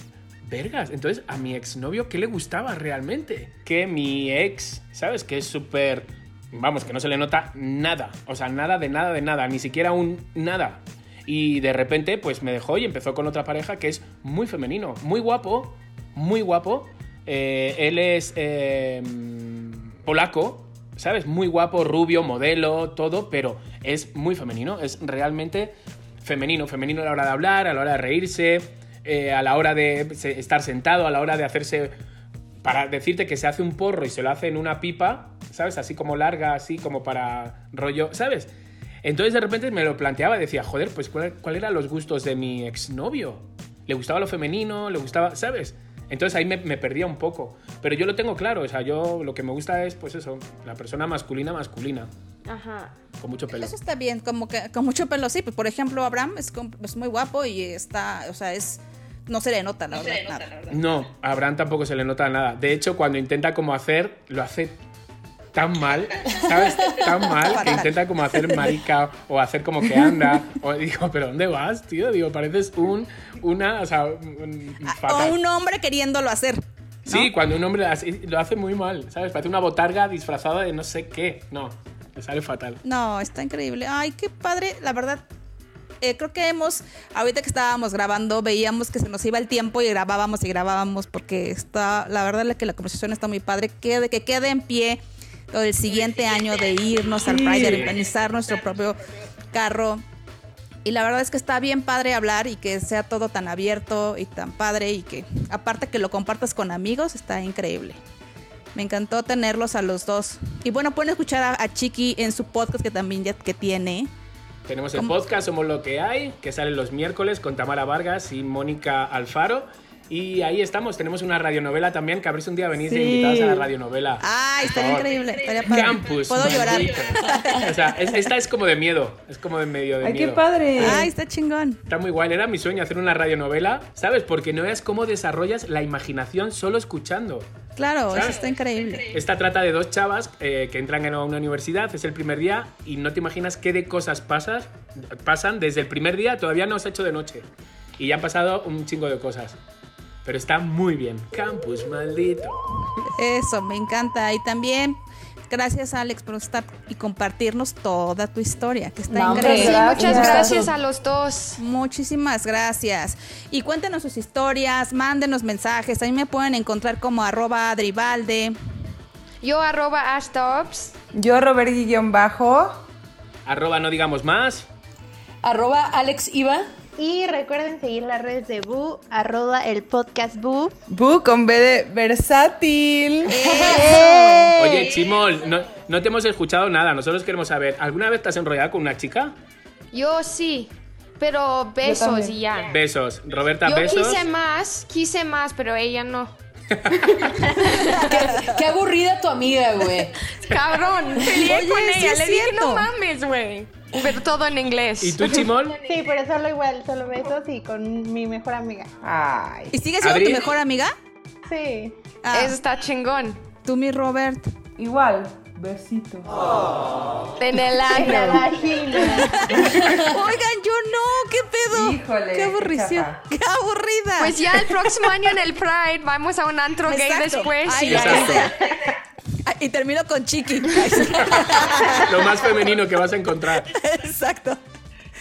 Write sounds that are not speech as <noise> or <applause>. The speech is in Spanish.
vergas, entonces a mi exnovio, ¿qué le gustaba realmente? Que mi ex, ¿sabes? Que es súper... Vamos, que no se le nota nada. O sea, nada de nada de nada, ni siquiera un nada. Y de repente, pues me dejó y empezó con otra pareja que es muy femenino, muy guapo, muy guapo. Eh, él es eh, polaco, ¿sabes? Muy guapo, rubio, modelo, todo, pero es muy femenino, es realmente femenino. Femenino a la hora de hablar, a la hora de reírse, eh, a la hora de estar sentado, a la hora de hacerse... Para decirte que se hace un porro y se lo hace en una pipa, ¿sabes? Así como larga, así como para rollo, ¿sabes? Entonces de repente me lo planteaba decía, joder, pues ¿cuál, cuál eran los gustos de mi exnovio? ¿Le gustaba lo femenino? ¿Le gustaba, ¿sabes? Entonces ahí me, me perdía un poco. Pero yo lo tengo claro, o sea, yo lo que me gusta es, pues eso, la persona masculina, masculina, Ajá. con mucho pelo. Eso está bien, como que con mucho pelo, sí. Pues, por ejemplo, Abraham es, es muy guapo y está, o sea, es. No se le nota, la verdad. nada. No, a Abraham tampoco se le nota nada. De hecho, cuando intenta como hacer, lo hace tan mal, ¿sabes? Tan mal que intenta como hacer marica o hacer como que anda. O digo, ¿pero dónde vas, tío? Digo, pareces un, una, o sea, un- Ah, fatal. O un hombre queriéndolo hacer. ¿no? Sí, cuando un hombre lo hace muy mal, ¿sabes? Parece una botarga disfrazada de no sé qué. No, le sale fatal. No, está increíble. Ay, qué padre. La verdad, eh, creo que hemos, ahorita que estábamos grabando, veíamos que se nos iba el tiempo y grabábamos y grabábamos porque está, la verdad es que la conversación está muy padre. Quede, que quede en pie lo del siguiente año de irnos al Pride, de organizar nuestro propio carro. Y la verdad es que está bien padre hablar y que sea todo tan abierto y tan padre y que aparte que lo compartas con amigos, está increíble. Me encantó tenerlos a los dos. Y bueno, pueden escuchar a, a Chiqui en su podcast que también ya que tiene. Tenemos el ¿Cómo? podcast Somos lo que hay, que sale los miércoles con Tamara Vargas y Mónica Alfaro. Y ahí estamos, tenemos una radionovela también, que a ver si un día venís de Sí. invitados a la radionovela. Ay, estaría increíble. Estaría padre. Campus. Puedo llorar. O sea, es- esta es como de miedo, es como de medio de Ay, miedo. qué padre. Ay, está chingón. Está muy guay, era mi sueño hacer una radionovela, ¿sabes? Porque no veas cómo desarrollas la imaginación solo escuchando. Claro, eso ¿Sabes? está increíble. Esta trata de dos chavas eh, que entran en una universidad, es el primer día y no te imaginas qué de cosas pasas, pasan desde el primer día, todavía no se ha hecho de noche. Y ya han pasado un chingo de cosas. Pero está muy bien. Campus, maldito. Eso, me encanta. Y también, gracias Alex por estar y compartirnos toda tu historia, que está No, increíble. Sí, muchas gracias a los dos. Muchísimas gracias. Y cuéntenos sus historias, mándenos mensajes. A mí me pueden encontrar como arroba adribalde. Yo arroba ashtops. Yo, Robert Guillón Bajo. Arroba no digamos más. Arroba Alex Iva. Y recuerden seguir las redes de Boo, arroba el podcast Boo. Bu con B de versátil. <laughs> Oye, Chimol, no, no te hemos escuchado nada. Nosotros queremos saber, ¿alguna vez te has enrollado con una chica? Yo sí, pero besos y ya. Besos. Roberta, Yo besos. quise más, quise más, pero ella no. Qué, <laughs> qué aburrida tu amiga, güey. Cabrón, peleé Oye, con sí ella. es Le dije, no mames, güey. Pero todo en inglés. ¿Y tú, Chimol? <laughs> Sí, pero solo igual, solo besos y con mi mejor amiga. Ay. ¿Y sigue siendo tu mejor amiga? Sí. Ah, Eso está chingón. tú, mi Robert. Igual. Besito. En el En la ano. <laughs> Oigan, yo no, qué pedo. Híjole, Qué aburrición. Qué aburrida. Pues ya el próximo año en el Pride vamos a un antro gay después. Ay, y ya, Exacto. Y termino con Chiqui. <laughs> Lo más femenino que vas a encontrar. Exacto.